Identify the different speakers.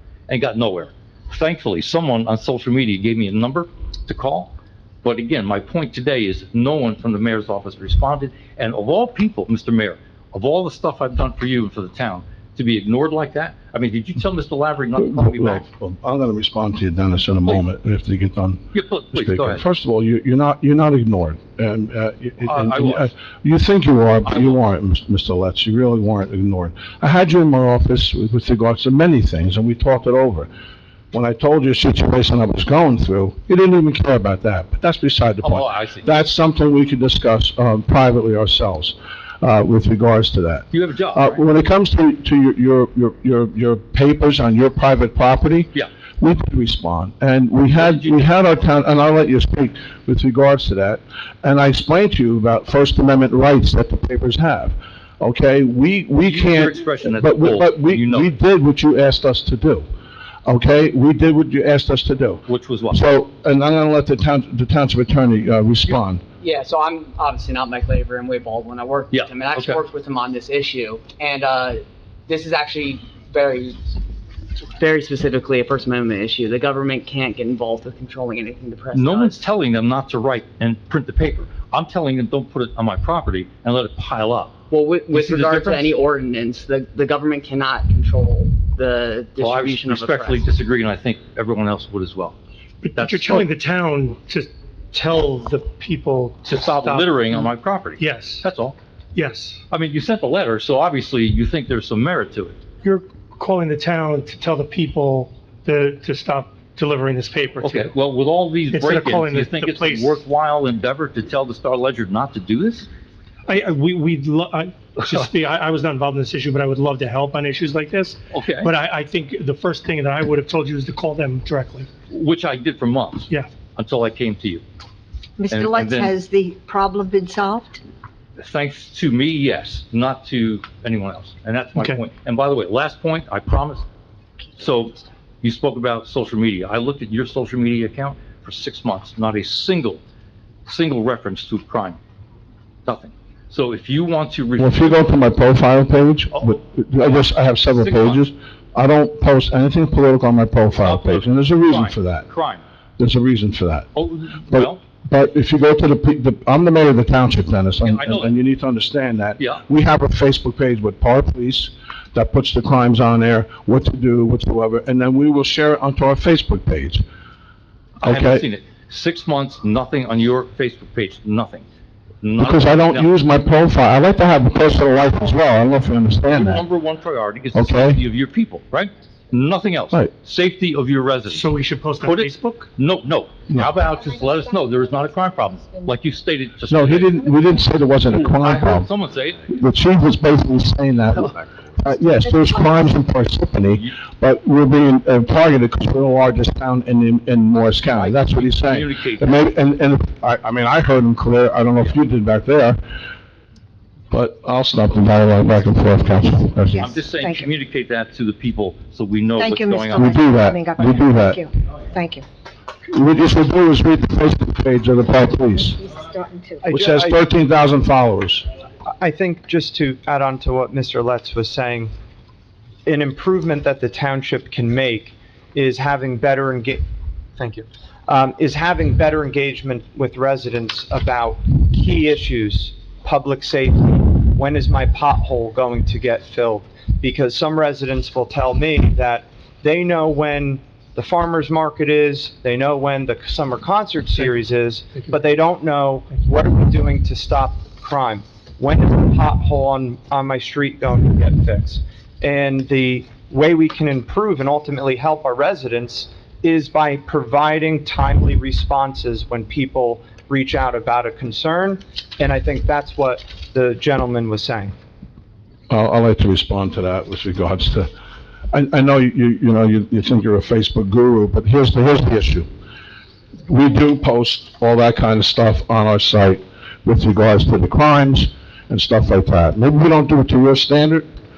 Speaker 1: and got nowhere. Thankfully, someone on social media gave me a number to call. But again, my point today is no one from the mayor's office responded. And of all people, Mr. Mayor, of all the stuff I've done for you and for the town, to be ignored like that? I mean, did you tell Mr. Lavery not to call me back?
Speaker 2: Well, I'm going to respond to you, Dennis, in a moment, if you get done.
Speaker 1: Yeah, pl- Please, go
Speaker 2: speaking.
Speaker 1: ahead.
Speaker 2: First of all, you, you're not, you're not ignored. And, uh, y-
Speaker 1: Uh,
Speaker 2: and-
Speaker 1: I
Speaker 2: and,
Speaker 1: was.
Speaker 2: uh, You think you are,
Speaker 1: I
Speaker 2: but you aren't, Ms- Mr. Letz. You really weren't ignored. I had you in my office with with regards to many things, and we talked it over. When I told you the situation I was going through, you didn't even care about that, but that's beside the
Speaker 1: Oh,
Speaker 2: point.
Speaker 1: I see.
Speaker 2: That's something we could discuss, um, privately ourselves, uh, with regards to that.
Speaker 1: You have a job,
Speaker 2: Uh,
Speaker 1: right?
Speaker 2: when it comes to, to your- your, your, your, your papers on your private property.
Speaker 1: Yeah.
Speaker 2: We did respond, and we had,
Speaker 1: did you
Speaker 2: we had our town, and I'll let you speak with regards to that. And I explained to you about First Amendment rights that the papers have, okay? We, we
Speaker 1: Use
Speaker 2: can't.
Speaker 1: your expression at
Speaker 2: but
Speaker 1: the
Speaker 2: we-
Speaker 1: polls,
Speaker 2: But we,
Speaker 1: you know
Speaker 2: we
Speaker 1: it.
Speaker 2: did what you asked us to do, okay? We did what you asked us to do.
Speaker 1: Which was what?
Speaker 2: So, and I'm gonna let the town, the township attorney, uh, respond.
Speaker 3: Yeah, so I'm obviously not Mike Labor and Wade Baldwin. I work
Speaker 1: Yeah,
Speaker 3: with him, and I actually
Speaker 1: okay.
Speaker 3: worked with him on this issue. And uh, this is actually very, very specifically a First Amendment issue. The government can't get involved with controlling anything the press
Speaker 1: No one's
Speaker 3: does.
Speaker 1: telling them not to write and print the paper. I'm telling them, don't put it on my property and let it pile up.
Speaker 3: Well, with, with
Speaker 1: see the
Speaker 3: regard to
Speaker 1: difference?
Speaker 3: any ordinance, the, the government cannot control the
Speaker 1: Well, I
Speaker 3: distribution of the
Speaker 1: respectfully
Speaker 3: press.
Speaker 1: disagree, and I think everyone else would as well.
Speaker 4: But you're telling the town to tell the people.
Speaker 1: To stop littering on
Speaker 4: Mm-hmm.
Speaker 1: my property.
Speaker 4: Yes,
Speaker 1: That's all.
Speaker 4: yes.
Speaker 1: I mean, you sent the letter, so obviously you think there's some merit to it.
Speaker 4: You're calling the town to tell the people to, to stop delivering this paper to.
Speaker 1: Okay, well, with all these
Speaker 4: Instead of
Speaker 1: break-ins,
Speaker 4: calling
Speaker 1: you
Speaker 4: the-
Speaker 1: think
Speaker 4: the
Speaker 1: it's a
Speaker 4: police.
Speaker 1: worthwhile endeavor to tell the Star Ledger not to do this?
Speaker 4: I, I- we, we, lo- I, just be, I, I was not involved in this issue, but I would love to help on issues like this.
Speaker 1: Okay,
Speaker 4: But I, I think the first thing that I would have told you is to call them directly.
Speaker 1: which I did for months,
Speaker 4: Yeah.
Speaker 1: until I came to you. And-
Speaker 5: Mr.
Speaker 1: and
Speaker 5: Lutz,
Speaker 1: then-
Speaker 5: has the problem been solved?
Speaker 1: Thanks to me, yes, not to anyone else. And that's my
Speaker 4: Okay.
Speaker 1: point. And by the way, last point, I promise. So you spoke about social media. I looked at your social media account for six months, not a single, single reference to crime. Nothing. So if you want to.
Speaker 2: Well, if you go to my profile page, with- I just, I have several
Speaker 1: Oh. Six months.
Speaker 2: pages. I don't post anything political on my profile page, and there's a reason
Speaker 1: Crime,
Speaker 2: for that.
Speaker 1: Crime.
Speaker 2: There's a reason for that.
Speaker 1: Oh,
Speaker 2: But-
Speaker 1: well,
Speaker 2: But if you go to the pe- the, I'm the mayor of the township, Dennis, and,
Speaker 1: Yeah, I know
Speaker 2: and you need to understand that.
Speaker 1: Yeah.
Speaker 2: We have a Facebook page with Par Police that puts the crimes on there, what to do, whatsoever, and then we will share it onto our Facebook page.
Speaker 1: I haven't
Speaker 2: okay.
Speaker 1: seen it. Six months, nothing on your Facebook page, nothing. Not-
Speaker 2: Because I don't
Speaker 1: no.
Speaker 2: use my profile. I like to have a personal life as well. I don't know if you
Speaker 1: Your
Speaker 2: understand that.
Speaker 1: number one priority is the
Speaker 2: Okay.
Speaker 1: safety of your people, right? Nothing else.
Speaker 2: Right.
Speaker 1: Safety of your residents.
Speaker 4: So we should post on
Speaker 1: Put it-
Speaker 4: Facebook?
Speaker 1: No, no.
Speaker 2: No.
Speaker 1: How about just let us know there is not a crime problem, like you stated just.
Speaker 2: No, he
Speaker 1: today.
Speaker 2: didn't, we didn't say there wasn't a
Speaker 1: Hmm, I
Speaker 2: crime
Speaker 1: heard
Speaker 2: problem.
Speaker 1: someone say it.
Speaker 2: The chief was basically saying that, uh, yes, there's crimes in Parsippany, but we're being uh, targeted because we're the largest town in, in Morris County. That's what he's saying.
Speaker 1: Communicate.
Speaker 2: And maybe, and, and, I, I mean, I heard him clear, I don't know if you did back there, but I'll stop the dialogue back and forth, Council. That's-
Speaker 5: Yes.
Speaker 1: I'm just saying,
Speaker 5: Thank you.
Speaker 1: communicate that to the people so we know Oh, what's
Speaker 5: Thank you,
Speaker 1: going
Speaker 5: Mr.
Speaker 1: on.
Speaker 5: Lutz.
Speaker 2: We do
Speaker 5: for
Speaker 2: that.
Speaker 5: coming up.
Speaker 2: We do that.
Speaker 5: Thank you. Thank you.
Speaker 2: What you should do is read the Facebook page of the Park Police,
Speaker 5: He's starting to.
Speaker 6: I
Speaker 2: which
Speaker 6: ju-
Speaker 2: has
Speaker 6: I-
Speaker 2: 13,000 followers.
Speaker 6: I think just to add on to what Mr. Letz was saying, an improvement that the township can make is having better enga, thank you, um, is having better engagement with residents about key issues, public safety, when is my pothole going to get filled? Because some residents will tell me that they know when the farmer's market is, they know when the summer concert series is,
Speaker 4: Thank you.
Speaker 6: but they don't know what are we doing to stop crime? When is the pothole on, on my street going to get fixed? And the way we can improve and ultimately help our residents is by providing timely responses when people reach out about a concern. And I think that's what the gentleman was saying.
Speaker 2: I'll, I'd like to respond to that with regards to, I, I know you, you know, you, you think you're a Facebook guru, but here's the, here's the issue. We do post all that kind of stuff on our site with regards to the crimes and stuff like that. Maybe we don't do it to your standard,